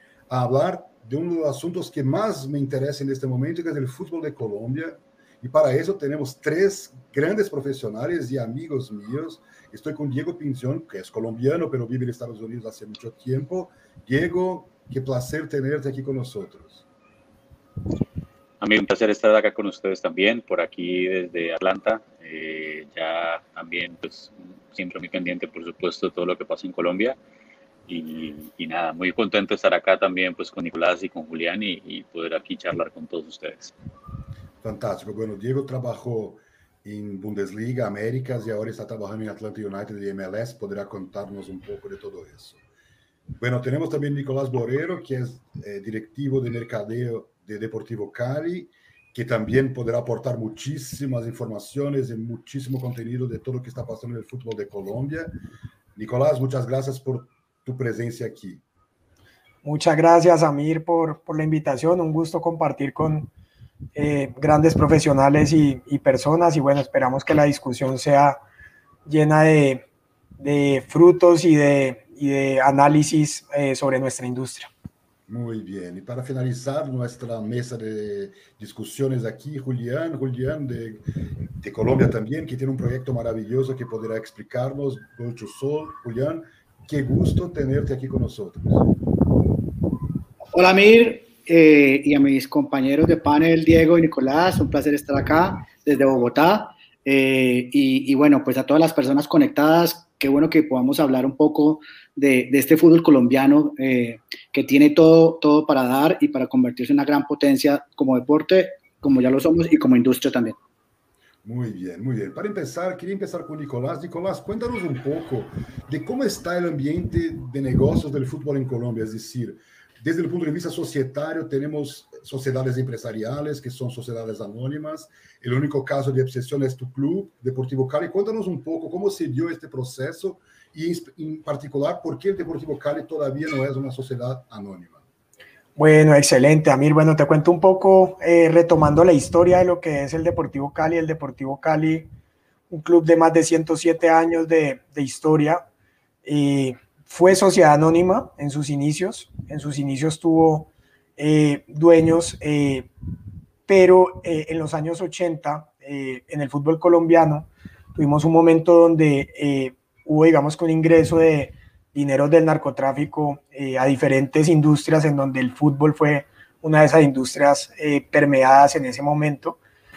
a falar de um dos assuntos que mais me interessa neste momento, que é o futebol de Colômbia. E para isso temos três grandes profissionais e amigos meus. Estou com Diego Pinzón, que é colombiano, mas vive nos Estados Unidos há muito tempo. Diego, que placer tenerte aqui conosco. A mí un placer estar acá con ustedes también, por aquí desde Atlanta. Eh, ya también, pues, siempre muy pendiente, por supuesto, de todo lo que pasa en Colombia. Y, y, nada, muy contento de estar acá también, pues, con Nicolás y con Julián y, y poder aquí charlar con todos ustedes. Fantástico. Bueno, Diego trabajó en Bundesliga, Américas y ahora está trabajando en Atlanta United y MLS. Podrá contarnos un poco de todo eso. Bueno, tenemos también Nicolás Borrero, que es eh, directivo de mercadeo de Deportivo Cali, que también podrá aportar muchísimas informaciones y muchísimo contenido de todo lo que está pasando en el fútbol de Colombia. Nicolás, muchas gracias por tu presencia aquí. Muchas gracias, Amir, por, por la invitación. Un gusto compartir con eh, grandes profesionales y, y, personas. Y bueno, esperamos que la discusión sea llena de, de frutos y de, y de análisis eh, sobre nuestra industria. Muy bien. Y para finalizar nuestra mesa de discusiones aquí, Julián, Julián de, de, Colombia también, que tiene un proyecto maravilloso que podrá explicarnos, to Sol. Julián, qué gusto tenerte aquí con nosotros. Hola, Mir, eh, y a mis compañeros de panel, Diego y Nicolás, un placer estar acá desde Bogotá. Eh, y, y bueno, pues a todas las personas conectadas, qué bueno que podamos hablar un poco de, este fútbol colombiano eh, que tiene todo, todo para dar y para convertirse en una gran potencia como deporte, como ya lo somos, y como industria también. Muy bien, muy bien. Para empezar, quería empezar con Nicolás. Nicolás, cuéntanos un poco de cómo está el ambiente de negocios del fútbol en Colombia, es decir, desde el punto de vista societario, tenemos sociedades empresariales que son sociedades anónimas. El único caso de obsesión es tu club, Deportivo Cali. Cuéntanos un poco cómo se dio este proceso y en particular por qué el Deportivo Cali todavía no es una sociedad anónima. Bueno, excelente, Amir. Bueno, te cuento un poco, eh, retomando la historia de lo que es el Deportivo Cali. El Deportivo Cali, un club de más de 107 años de, de historia. Y fue sociedad anónima en sus inicios. En sus inicios tuvo eh, dueños, eh, pero eh, en los años 80, eh, en el fútbol colombiano, tuvimos un momento donde hubo, digamos, con ingreso de dinero del narcotráfico a diferentes industrias, en donde el fútbol fue una de esas industrias permeadas en ese momento.